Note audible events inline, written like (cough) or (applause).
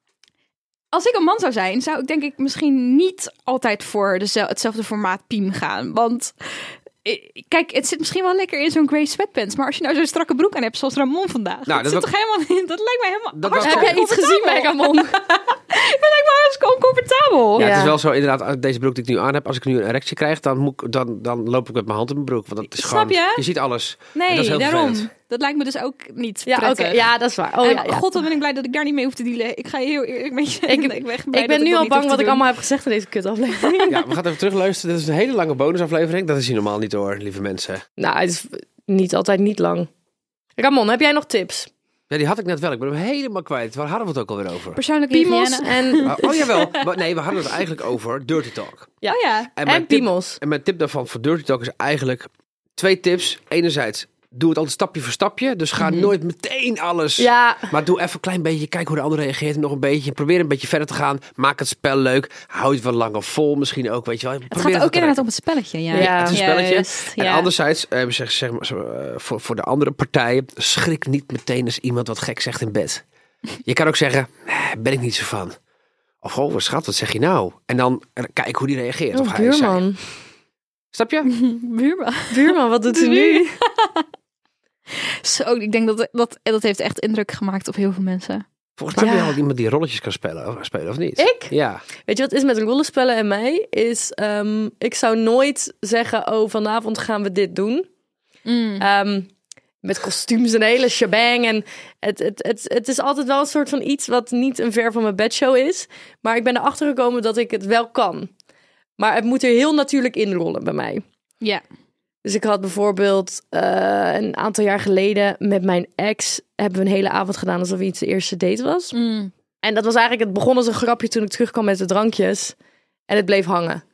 Als ik een man zou zijn, zou ik denk ik misschien niet altijd voor dezel- hetzelfde formaat piem gaan. Want eh, Kijk, het zit misschien wel lekker in zo'n grey sweatpants. Maar als je nou zo'n strakke broek aan hebt, zoals Ramon vandaag. Nou, dat, dat zit toch helemaal in. Dat lijkt mij helemaal. Dat Dat was- Heb Kom, jij iets gezien bij Ramon? (laughs) Ik ben eigenlijk wel hartstikke oncomfortabel. Ja, het Ja. is wel zo inderdaad, als deze broek die ik nu aan heb, als ik nu een erectie krijg, dan, moet ik, dan, dan loop ik met mijn hand in mijn broek. Want dat is Snap gewoon, je? ziet alles. En dat is Nee, heel daarom. vervelend. Dat lijkt me dus ook niet Ja, oké. prettig. Ja, dat is waar. Oh, En ja, ja. God, wat ben ik blij dat ik daar niet mee hoef te dealen. Ik ga heel eerlijk met je. Ik- ben echt blij ik ben dat nu dat al niet hoef bang te wat ik doen. allemaal heb gezegd in deze kutaflevering. (laughs) Ja, we gaan even terugluisteren. Dit is een hele lange bonusaflevering. Dat is hier normaal niet hoor, lieve mensen. nou, het is niet altijd niet lang. Ramon, heb jij nog tips? Ja, die had ik net wel. Ik ben hem helemaal kwijt. Waar hadden we het ook alweer over? Persoonlijke Piemels hygiëne. (laughs) en, Ah, oh jawel. Maar nee, we hadden het eigenlijk over dirty talk. ja. Oh ja. En en mijn, tip, piemels. en mijn tip daarvan voor dirty talk is eigenlijk twee tips. Enerzijds, doe het altijd stapje voor stapje. Dus Mhm. ga nooit meteen alles. Ja, Maar doe even een klein beetje, kijk hoe de ander reageert en nog een beetje. Probeer een beetje verder te gaan. Maak het spel leuk. Hou het wat langer vol misschien ook, weet je wel. Het Probeer gaat ook te inderdaad om het spelletje. Ja, Ja, het is een spelletje. Juist, En ja. anderzijds, eh, zeg, zeg maar, zo, eh, voor, voor de andere partij, schrik niet meteen als iemand wat gek zegt in bed. Je kan ook zeggen, "Eh, ben ik niet zo van. Of, oh, wat schat, wat zeg je nou? En dan eh, kijk hoe die reageert. of oh, hij is saai. buurman. Snap je? Buurman. (laughs) Buurman, wat doet hij nu? Zo, ik denk dat, dat dat heeft echt indruk gemaakt op heel veel mensen. Volgens mij Ja. ben je al iemand die rolletjes kan spelen, of, spelen, of niet? Ik? Ja. Weet je wat is met rollenspellen en mij? Is, ehm, ik zou nooit zeggen, oh, vanavond gaan we dit doen. Ehm, met kostuums en hele shebang. En het, het, het, het is altijd wel een soort van iets wat niet een ver van mijn bedshow is. Maar ik ben erachter gekomen dat ik het wel kan. Maar het moet er heel natuurlijk inrollen bij mij. Ja. Dus ik had bijvoorbeeld eh, een aantal jaar geleden met mijn ex... hebben we een hele avond gedaan alsof iets de eerste date was. En dat was eigenlijk, het begon als een grapje toen ik terugkwam met de drankjes. En het bleef hangen.